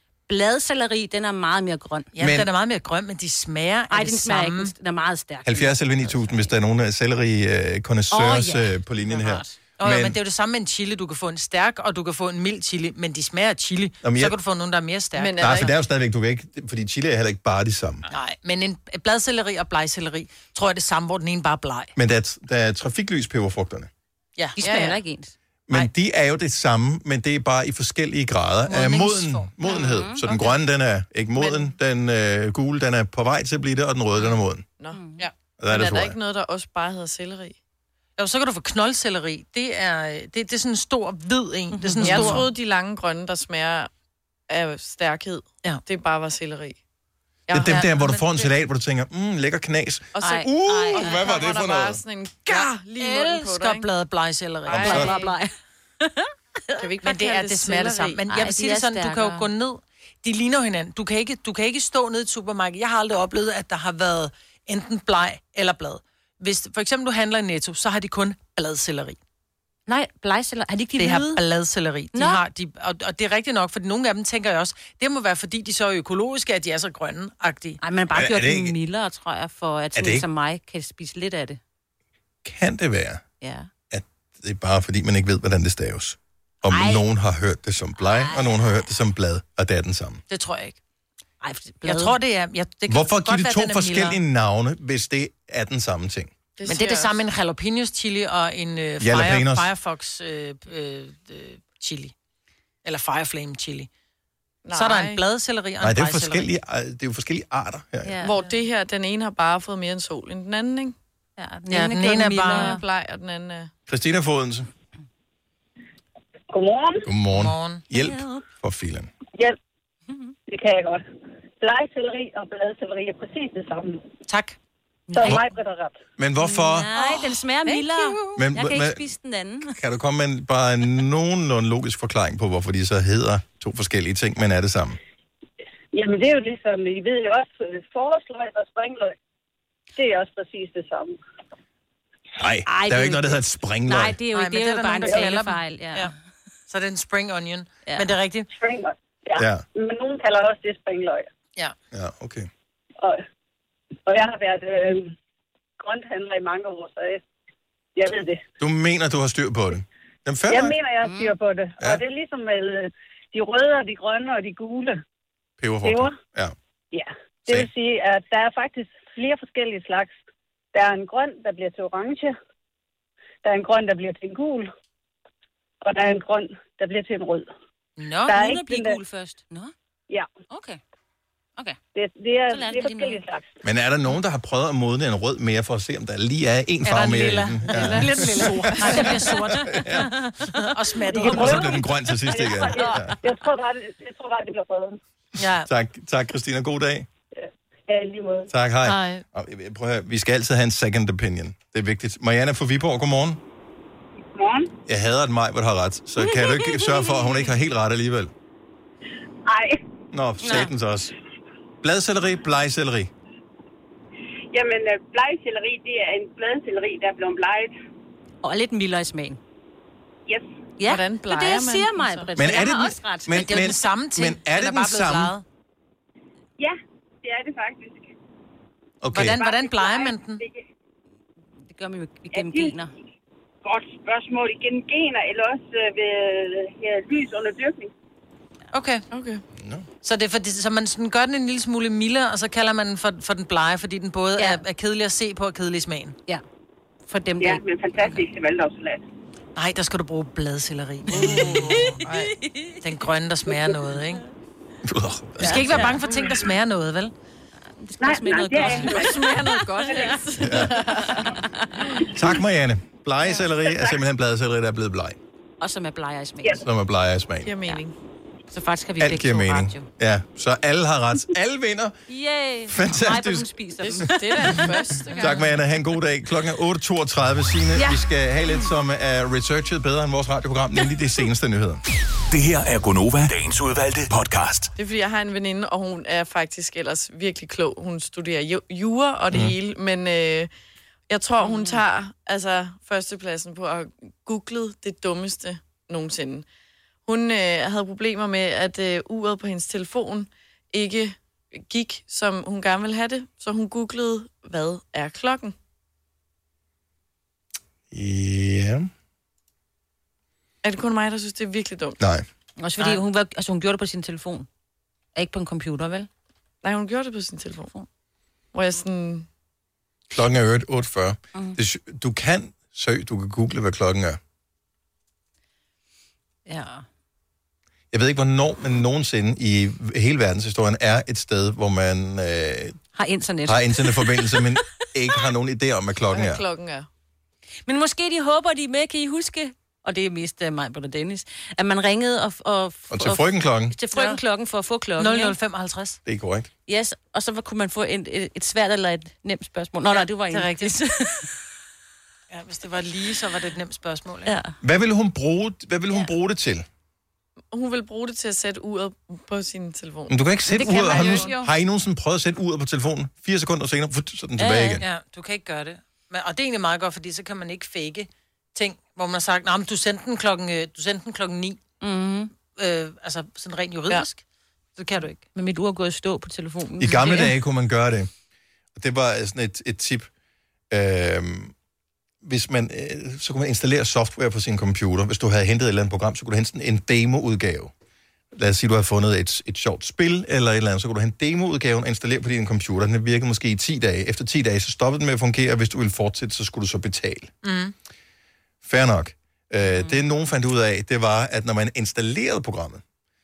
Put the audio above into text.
Bladselleri, den er meget mere grøn. Ja, Men- den er meget mere grøn, men de smager Ej, det den smager samme. ikke. Den er meget stærk. 70 eller 9000, hvis der er nogen af selleri øh, connoisseurs Åh, ja. øh, på linjen her. Og men... men det er jo det samme med en chili. Du kan få en stærk, og du kan få en mild chili, men de smager af chili. Jamen, Jamen, jeg- Så kan du få nogen, der er mere stærk. Men Nej, for det er jo stadigvæk, du kan ikke, fordi chili er heller ikke bare det samme. Nej, men en et bladcelleri og blegcelleri, tror jeg er det samme, hvor den ene bare er bleg. Men der er, der er trafiklys peberfrugterne. Ja. De smager ja, heller ja. ikke ens. Men Nej. de er jo det samme, men det er bare i forskellige grader af moden, Modningsform. modenhed. Mm, så den grønne, den er ikke moden, men... den øh, gule, den er på vej til at blive det, og den røde, den er moden. Nå. Mhm. Ja. Og der er Men er det så der meget. ikke noget, der også bare hedder selleri? Jo, så kan du få knoldcelleri. Det er, øh, det, det er sådan en stor, hvid en. Det er sådan en Mhm. jeg stor... troede, de lange grønne, der smager af stærkhed, ja. det bare var selleri. Det er dem der, hvor du får en salat, hvor du tænker, mm, lækker knas. Og så, uh, hvad var det for Bare noget? sådan en gar Ah, lige i munden på dig, elsker ikke? bladet blegcelleri. Ej. Bleg, bleg, bleg. Kan vi ikke bare Men det kalde er det det smager det selleri? samme. Men Ej, jeg vil de sige det er sådan, du kan jo stærkere. gå ned. De ligner jo hinanden. Du kan ikke, du kan ikke stå ned i et supermarked. Jeg har aldrig oplevet, at der har været enten bleg eller blad. Hvis for eksempel du handler i Netto, så har de kun bladcelleri. Nej, blegselleri. Har de ikke de det her hvide? bladcelleri. De Nå. har, de, og, og, det er rigtigt nok, for nogle af dem tænker jeg også, det må være fordi, de så er økologiske, at de er så grønne-agtige. Nej, man har bare Er- er gjort det det ikke- mildere, tror jeg, for at det sådan ikke- en som mig kan spise lidt af det. Kan det være, Ja. det er bare fordi, man ikke ved, hvordan det staves? Om Ej. nogen har hørt det som bleg, og nogen har hørt det som blad, og det er den samme. Det tror jeg ikke. Ej, jeg tror, det er... Jeg, det kan Hvorfor godt give det være, to den er forskellige mildere. navne, hvis det er den samme ting? Det Men det er det samme med en jalapenos chili og en øh, fire, Jalapenos. firefox øh, øh, øh, chili. Eller fireflame chili. Nej. Så er der en bladcelleri og Nej, en det er, jo blegselleri. forskellige, det er jo forskellige arter her. Ja. Ja. Hvor det her, den ene har bare fået mere end sol end den anden, ikke? Ja, Ja, den ene er bare- bleg, og den anden er... Christina Fodense, Godmorgen. godmorgen. godmorgen. Hjælp for filen. Hjælp. Det kan jeg godt. Blegcelleri og bladcelleri er præcis det samme. Tak. Så Nej. mig bliver der ret. Men hvorfor Nej, den smager mildere. Men- Men, jeg kan ikke men- spise den anden. kan du komme med en- bare en nogenlunde logisk forklaring på, hvorfor de så hedder to forskellige ting, men er det samme? Jamen, det er jo ligesom, I ved jo også, øh, forårsløg og springløg, det er også præcis det samme. Nej, Ej, der er det jo er ikke noget, der hedder et springløg. Nej, det er jo, Nej, Nej, men det er det jo er der bare nogen, en der kalder dem. talefejl. Ja. ja. Så er det en spring onion. Ja. Men det er rigtigt. Springløg. Ja. Ja. Men nogen kalder også det springløg. Ja. Ja, okay. Og, og jeg har været øh, grønthandler i mange år, så jeg, jeg ved det. Du mener, du har styr på det. Jamen, fair Jeg nok. mener, jeg har styr på det. Ja. Og det er ligesom med øh, de røde og de grønne og de gule. Peberfrugter. Peber. Ja. Ja, det vil sige, at der er faktisk flere forskellige slags. Der er en grøn, der bliver til orange. Der er en grøn, der bliver til en gul. Og der er en grøn, der bliver til en rød. Nå, der der er uden at blive den der- gul først. Nå, Ja. okay. Okay. Det, det er, Så lad os det er med de forskellige slags. Men er der nogen, der har prøvet at modne en rød mere, for at se, om der lige er en farve mere i den? Ja. Lidt lilla. Sort. Nej, den bliver sort. Og smattet. Og så bliver den grøn til sidst igen. Ja, jeg tror bare, det, jeg tror bare, det bliver bedre. Ja. Tak, tak Christina. God dag. Ja, i lige måde. Tak, hej. Og, øh, Prøv at høre, vi skal altid have en second opinion. Det er vigtigt. Mariana fra Viborg, godmorgen. Morgen. Jeg hader, at Majbert har ret, så kan du ikke sørge for, at hun ikke har helt ret alligevel? Ej, Nå, satans også. Bladcelleri, blegcelleri. jamen øh, blegselleri, det er en bladselleri, der er blevet bleget. Og er lidt mildere i smagen. Yes. Ja, Hvordan bleger det er det, jeg man siger den mig, så? Britt. Men så er jeg det har den- også ret. men- Men det er jo men- den samme ting. men er Den det er den bare blevet samme? bleget. Ja, det er det faktisk. Okay. Hvordan, hvordan plejer man den? Det gør man jo igennem gener. Godt spørgsmål. Igen gener, eller også øh, ved ja, lys under dyrkning. Okay. okay. Så, det er fordi, så man sådan gør den en lille smule mildere, og så kalder man den for, for den blege, fordi den både ja. er, er kedelig at se på og kedelig i smagen. Ja. For dem Ja, men fantastisk til valgdagssalat. Nej, der skal du bruge bladcelleri. Uh, ej. den grønne, der smager noget, ikke? Du skal ikke være bange for ting, der smager noget, vel? Det skal Nej, smage nej, noget det er godt. ikke. Det smager noget godt. Tak, Marianne. Blegecelleri er simpelthen bladcelleri, der er blevet bleg, Og som er bleger i smagen. som er bleger i smagen. giver mening. Så faktisk har vi Alt begge giver to mening. ret, jo. Ja, så alle har ret. Alle vinder. Yay. Fantastisk. Ej, hvor hun spiser dem. Det er da første gang. Tak, Marianne. Ha' en god dag. Klokken er 8.32, Signe. Ja. Ja. Vi skal have lidt, som er researchet bedre end vores radioprogram, nemlig de seneste nyheder. Det her er Gonova, dagens udvalgte podcast. Det er, fordi jeg har en veninde, og hun er faktisk ellers virkelig klog. Hun studerer ju- jura og det Mm. mm. hele, men øh, jeg tror, hun tager altså førstepladsen på at have googlet det dummeste nogensinde. Hun øh, havde problemer med, at øh, uret på hendes telefon ikke gik, som hun gerne ville have det, så hun googlede, hvad er klokken? Ja. Er det kun mig, der synes, det er virkelig dumt? Nej. Også fordi Nej. hun, var, altså, hun gjorde det på sin telefon. Og Ikke på en computer, vel? Nej, hun gjorde det på sin telefon. Hvor jeg sådan... Klokken er i øvrigt 8.40. Mm. Det, sy- du kan søg, du kan google, hvad klokken er. Ja. Jeg ved ikke, hvornår, men nogensinde i hele verdenshistorien er et sted, hvor man øh, Har internet. har internetforbindelse, men ikke har nogen idé om, hvad klokken er. Klokken er. Men måske de håber, de er med, kan I huske? Og det er mest uh, mig, og Dennis. At man ringede og... Og, Og til frøkenklokken. Til frøken klokken for at få klokken. ikke? 0055. Det er korrekt. Yes, og så var- kunne man få en, et, et svært eller et nemt spørgsmål. Nå, ja, nej, det var det en. er rigtigt. Ja, hvis det var lige, så var det et nemt spørgsmål. Ikke? Ja. Hvad ville hun bruge, hvad ville hun bruge det til? Hun vil bruge det til at sætte uret på sin telefon. Men du kan ikke sætte Det kan uret. Har, man du jo. nogensinde- har I nogensinde prøvet at sætte uret på telefonen? Fire sekunder senere, fut, så er den tilbage igen. Ja, du kan ikke gøre det. Men, og det er egentlig meget godt, fordi så kan man ikke fake ting, hvor man har sagt, nah, men du sendte den klokken, øh, du sendte den klokken 9. Mm-hmm. Øh, altså sådan rent juridisk. Ja. Det kan du ikke. Men mit ur er gået i stå på telefonen. I gamle dage kunne man gøre det. Og det var sådan et, et tip. Øhm, hvis man, øh, så kunne man installere software på sin computer. Hvis du havde hentet et eller andet program, så kunne du hente sådan en demoudgave. Lad os sige, du har fundet et, et sjovt spil eller et eller andet, så kunne du hente demoudgaven og installere på din computer. Den virkede måske i 10 dage. Efter 10 dage, så stoppede den med at fungere, og hvis du ville fortsætte, så skulle du så betale. Mm. Fair nok. Øh, det nogen fandt ud af, det var, at når man installerede programmet,